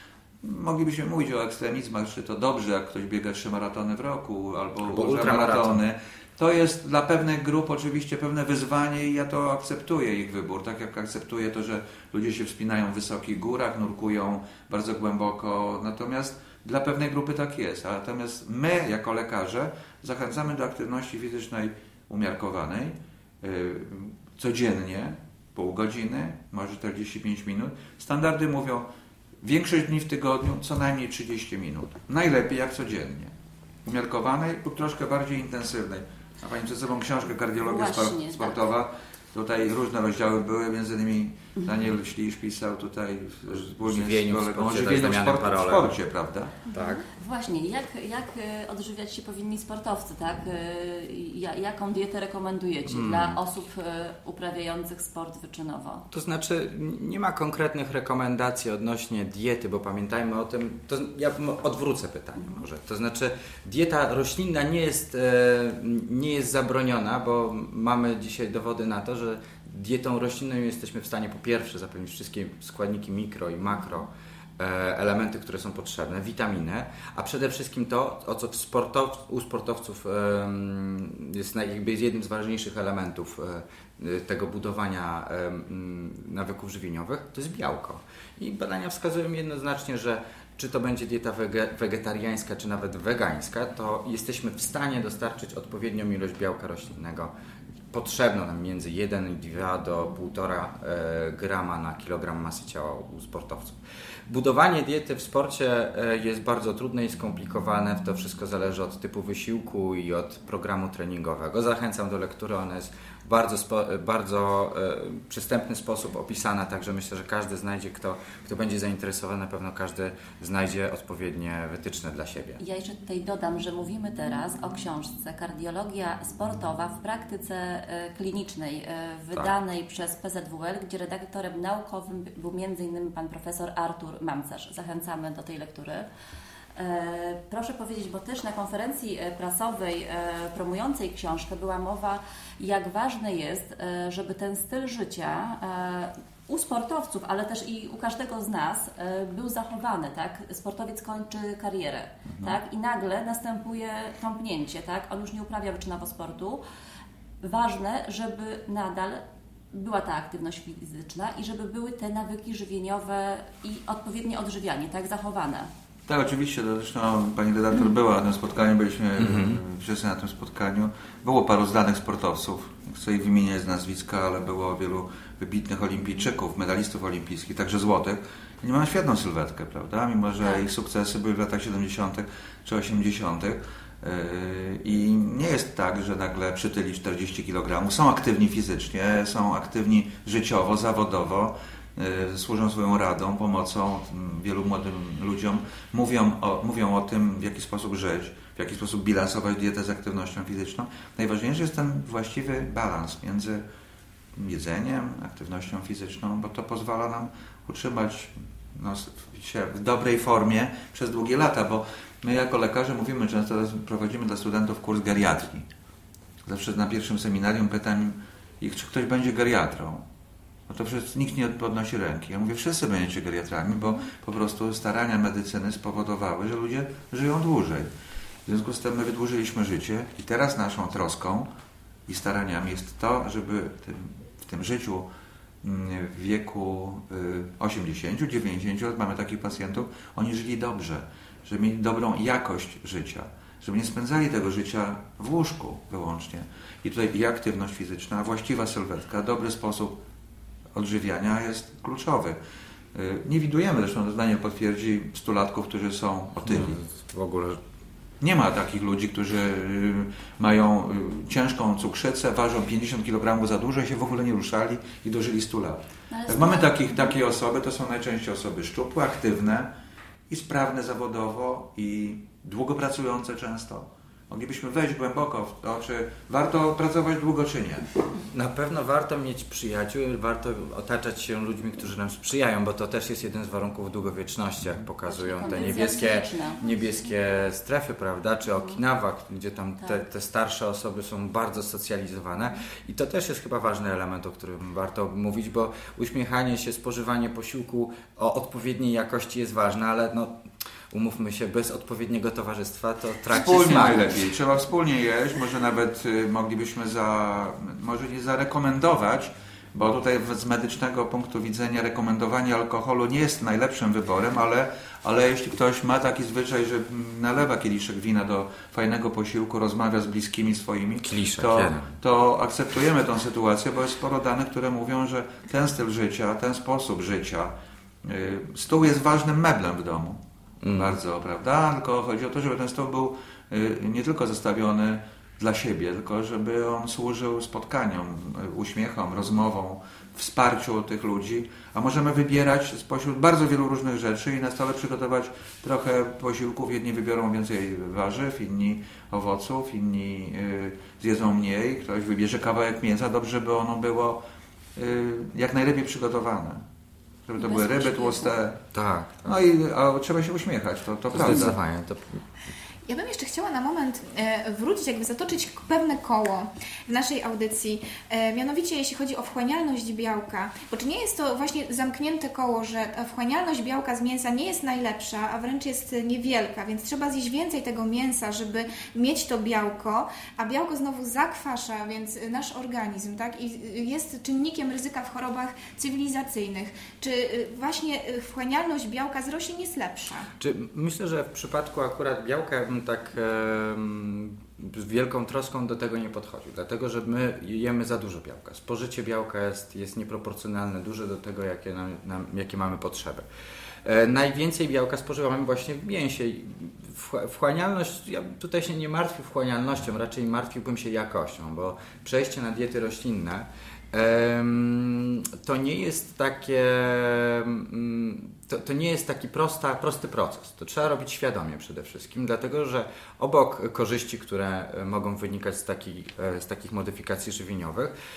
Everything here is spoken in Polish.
Moglibyśmy mówić o ekstremizmach, czy to dobrze, jak ktoś biega trzy maratony w roku, albo, Albo ultramaratony. To jest dla pewnych grup oczywiście pewne wyzwanie i ja to akceptuję ich wybór. Tak jak akceptuję to, że ludzie się wspinają w wysokich górach, nurkują bardzo głęboko. Natomiast dla pewnej grupy tak jest. Natomiast my, jako lekarze, zachęcamy do aktywności fizycznej umiarkowanej, yy, codziennie, pół godziny, może 45 minut. Standardy mówią większość dni w tygodniu, co najmniej 30 minut. Najlepiej jak codziennie. Umiarkowanej lub troszkę bardziej intensywnej. Ma Pani przed sobą książkę Kardiologia Właśnie, tak. sportowa. Tutaj różne rozdziały były, między innymi Daniel Ślisz pisał tutaj wspólnie Żywieniu w z kolegą o żywieniu w, sport, w sporcie, prawda? Tak. Właśnie, jak, jak e, odżywiać się powinni sportowcy, tak? E, ja- Jaką dietę rekomendujecie Hmm. dla osób e, uprawiających sport wyczynowo? To znaczy, nie ma konkretnych rekomendacji odnośnie diety, bo pamiętajmy o tym, to ja odwrócę pytanie może. To znaczy, dieta roślinna nie jest, nie jest zabroniona, bo mamy dzisiaj dowody na to, że dietą roślinną jesteśmy w stanie po pierwsze zapewnić wszystkie składniki mikro i makro e, elementy, które są potrzebne, witaminy, a przede wszystkim to, o co sportow, u sportowców jest jakby jednym z ważniejszych elementów e, tego budowania nawyków żywieniowych, to jest białko. I badania wskazują jednoznacznie, że czy to będzie dieta wege- wegetariańska, czy nawet wegańska, to jesteśmy w stanie dostarczyć odpowiednią ilość białka roślinnego potrzebną nam między 1 i 2 do 1,5 e, grama na kilogram masy ciała u sportowców. Budowanie diety w sporcie e, jest bardzo trudne i skomplikowane. To wszystko zależy od typu wysiłku i od programu treningowego. Zachęcam do lektury, ona jest bardzo, spo, bardzo e, przystępny sposób opisana, także myślę, że każdy znajdzie, kto, kto będzie zainteresowany, na pewno każdy znajdzie odpowiednie wytyczne dla siebie. Ja jeszcze tutaj dodam, że mówimy teraz o książce Kardiologia sportowa w praktyce e, klinicznej e, wydanej przez PZWL, gdzie redaktorem naukowym był m.in. pan profesor Artur Mamcerz. Zachęcamy do tej lektury. E, Proszę powiedzieć, bo też na konferencji e, prasowej e, promującej książkę była mowa, jak ważne jest, żeby ten styl życia u sportowców, ale też i u każdego z nas był zachowany, tak? Sportowiec kończy karierę, tak? I nagle następuje tąpnięcie, tak? On już nie uprawia wyczynowo sportu. Ważne, żeby nadal była ta aktywność fizyczna i żeby były te nawyki żywieniowe i odpowiednie odżywianie, tak? Zachowane. Tak, oczywiście. Zresztą pani redaktor była na tym spotkaniu, byliśmy mm wszyscy na tym spotkaniu. Było paru znanych sportowców. Nie chcę ich wymieniać z nazwiska, ale było wielu wybitnych olimpijczyków, medalistów olimpijskich, także złotych. I mają świetną sylwetkę, prawda? Mimo, że Tak. ich sukcesy były w latach 70. czy 80. Yy, I nie jest tak, że nagle przytyli 40 kg. Są aktywni fizycznie, są aktywni życiowo, zawodowo, służą swoją radą, pomocą mm, wielu młodym ludziom. Mówią o, mówią o tym, w jaki sposób żyć, w jaki sposób bilansować dietę z aktywnością fizyczną. Najważniejszy jest ten właściwy balans między jedzeniem, aktywnością fizyczną, bo to pozwala nam utrzymać no, się w dobrej formie przez długie lata, bo my jako lekarze mówimy często, prowadzimy dla studentów kurs geriatrii. Zawsze na pierwszym seminarium pytam ich, czy ktoś będzie geriatrą. No to przecież nikt nie podnosi ręki. Ja mówię, wszyscy będziecie geriatrami, bo po prostu starania medycyny spowodowały, że ludzie żyją dłużej. W związku z tym my wydłużyliśmy życie i teraz naszą troską i staraniami jest to, żeby w tym życiu mm, w wieku y, 80, 90 lat mamy takich pacjentów, oni żyli dobrze, żeby mieli dobrą jakość życia, żeby nie spędzali tego życia w łóżku wyłącznie. I tutaj i aktywność fizyczna, właściwa sylwetka, dobry sposób odżywiania jest kluczowy. Y, Nie widujemy, zresztą to zdanie potwierdzi stulatków, którzy są otyli. W ogóle Nie ma takich ludzi, którzy y, mają y, ciężką cukrzycę, ważą 50 kg za dużo i się w ogóle nie ruszali i dożyli 100 lat. No Jak mamy takich, takie osoby, to są najczęściej osoby szczupłe, aktywne i sprawne zawodowo i długo pracujące często. Moglibyśmy wejść głęboko w to, czy warto pracować długo, czy nie. Na pewno warto mieć przyjaciół, warto otaczać się ludźmi, którzy nam sprzyjają, bo to też jest jeden z warunków długowieczności, jak pokazują te Kondycja niebieskie, niebieskie strefy, prawda, czy Okinawa, gdzie tam te, Tak. te starsze osoby są bardzo socjalizowane. I to też jest chyba ważny element, o którym warto mówić, bo uśmiechanie się, spożywanie posiłku o odpowiedniej jakości jest ważne, ale no, umówmy się, bez odpowiedniego towarzystwa to traci Wspólnie smak. najlepiej. Trzeba wspólnie jeść. Może nawet y, moglibyśmy za, może nie zarekomendować, bo tutaj z medycznego punktu widzenia rekomendowanie alkoholu nie jest najlepszym wyborem, ale, ale jeśli ktoś ma taki zwyczaj, że nalewa kieliszek wina do fajnego posiłku, rozmawia z bliskimi swoimi, Kieliszek, to, jeden. to akceptujemy tą sytuację, bo jest sporo danych, które mówią, że ten styl życia, ten sposób życia, y, stół jest ważnym meblem w domu. Bardzo, prawda? Tylko chodzi o to, żeby ten stół był y, nie tylko zastawiony dla siebie, tylko żeby on służył spotkaniom, y, uśmiechom, rozmowom, wsparciu tych ludzi, a możemy wybierać spośród bardzo wielu różnych rzeczy i na stole przygotować trochę posiłków. Jedni wybiorą więcej warzyw, inni owoców, inni y, zjedzą mniej, ktoś wybierze kawałek mięsa, dobrze, żeby ono było jak najlepiej przygotowane. Żeby to Bez były ryby tłuste, Tak, no i a trzeba się uśmiechać, to, to prawda. zdecydowanie. To Ja bym jeszcze chciała na moment e, wrócić, jakby zatoczyć pewne koło w naszej audycji, e, mianowicie jeśli chodzi o wchłanialność białka, bo czy nie jest to właśnie zamknięte koło, że wchłanialność białka z mięsa nie jest najlepsza, a wręcz jest niewielka, więc trzeba zjeść więcej tego mięsa, żeby mieć to białko, a białko znowu zakwasza, więc nasz organizm, tak, i jest czynnikiem ryzyka w chorobach cywilizacyjnych. Czy właśnie wchłanialność białka z roślin jest lepsza? Czy myślę, że w przypadku akurat białka bym tak z wielką troską do tego nie podchodził, dlatego że my jemy za dużo białka. Spożycie białka jest, jest nieproporcjonalne, duże do tego, jakie, nam, nam, jakie mamy potrzeby. E, najwięcej białka spożywamy właśnie w mięsie. Wchłanialność, ja tutaj się nie martwię wchłanialnością, raczej martwiłbym się jakością, bo przejście na diety roślinne to nie jest takie to, to nie jest taki prosta, prosty proces. To trzeba robić świadomie przede wszystkim, dlatego że obok korzyści, które mogą wynikać z, takich, z takich modyfikacji żywieniowych,